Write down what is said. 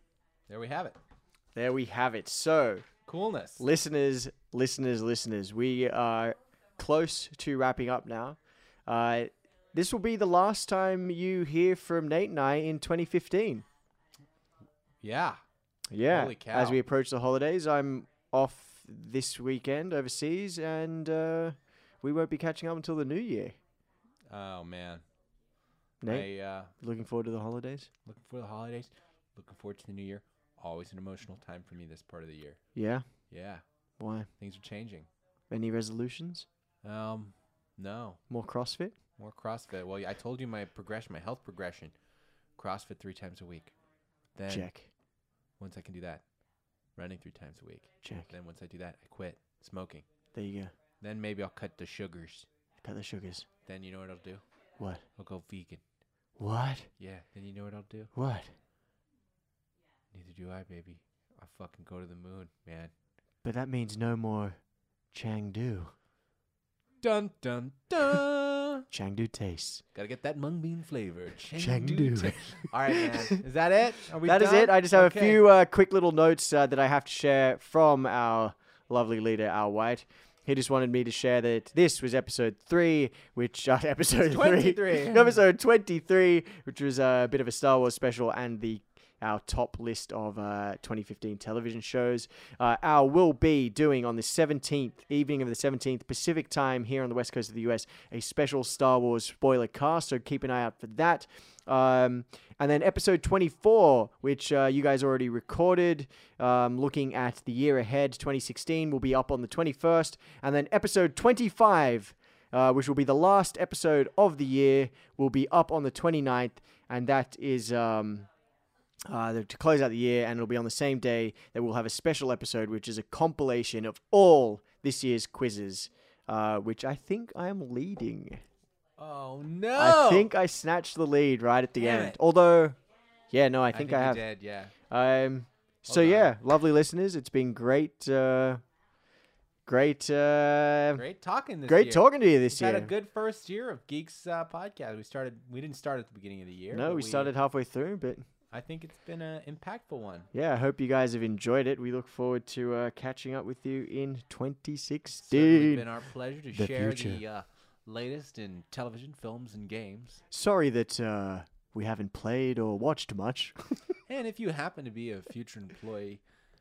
There we have it. There we have it. So Coolness. listeners, listeners, listeners, we are close to wrapping up now. Uh, this will be the last time you hear from Nate and I in 2015. Yeah. Yeah. Holy cow. As we approach the holidays, I'm off this weekend overseas, and uh, we won't be catching up until the new year. Oh man. Nate, I uh, looking forward to the holidays. looking for the holidays. Looking forward to the new year. Always an emotional time for me this part of the year. Yeah. Yeah. Why? Things are changing. Any resolutions? Um. No. More CrossFit? More CrossFit. Well, I told you my progression, my health progression. CrossFit three times a week. Then Check. once I can do that, running three times a week. Check. Then once I do that, I quit smoking. There you go. Then maybe I'll cut the sugars. Cut the sugars. Then you know what I'll do? What? I'll go vegan. What? Yeah. Then you know what I'll do? What? Neither do I, baby. I fucking go to the moon, man. But that means no more Changdu. Dun dun dun. Changdu tastes. Gotta get that mung bean flavor. Chengdu. ta- All right, man. Is that it? Are we That is done? it. I just have Okay. a few uh, quick little notes uh, that I have to share from our lovely leader, Al White. He just wanted me to share that this was episode three, which uh, episode three, 23. episode twenty-three, which was uh, a bit of a Star Wars special and the our top list of uh, 2015 television shows. Uh, Al will be doing on the 17th evening of the 17th Pacific time here on the west coast of the US a special Star Wars spoiler cast. So keep an eye out for that. Um, and then episode 24, which uh, you guys already recorded, um, looking at the year ahead, 2016, will be up on the 21st. And then episode 25, uh, which will be the last episode of the year, will be up on the 29th. And that is. Um, uh, the- to close out the year, and it'll be on the same day that we'll have a special episode, which is a compilation of all this year's quizzes, uh, which I think I'm leading. Oh no. I think I snatched the lead right at the Damn end. it. Although, yeah, no, I I think you I, have. did. Yeah. Um, so Hold on. yeah, lovely listeners, it's been great, uh, great, uh, great, Great talking this year. talking to you this We've year. had a good first year of Geeks uh, podcast. We started. We didn't start at the beginning of the year. no, but we started halfway through, but I think it's been an impactful one. yeah, I hope you guys have enjoyed it. We look forward to uh, catching up with you in It's certainly 2016. been our pleasure to the share future. the uh, latest in television, films, and games. Sorry that uh, we haven't played or watched much. And if you happen to be a future employee,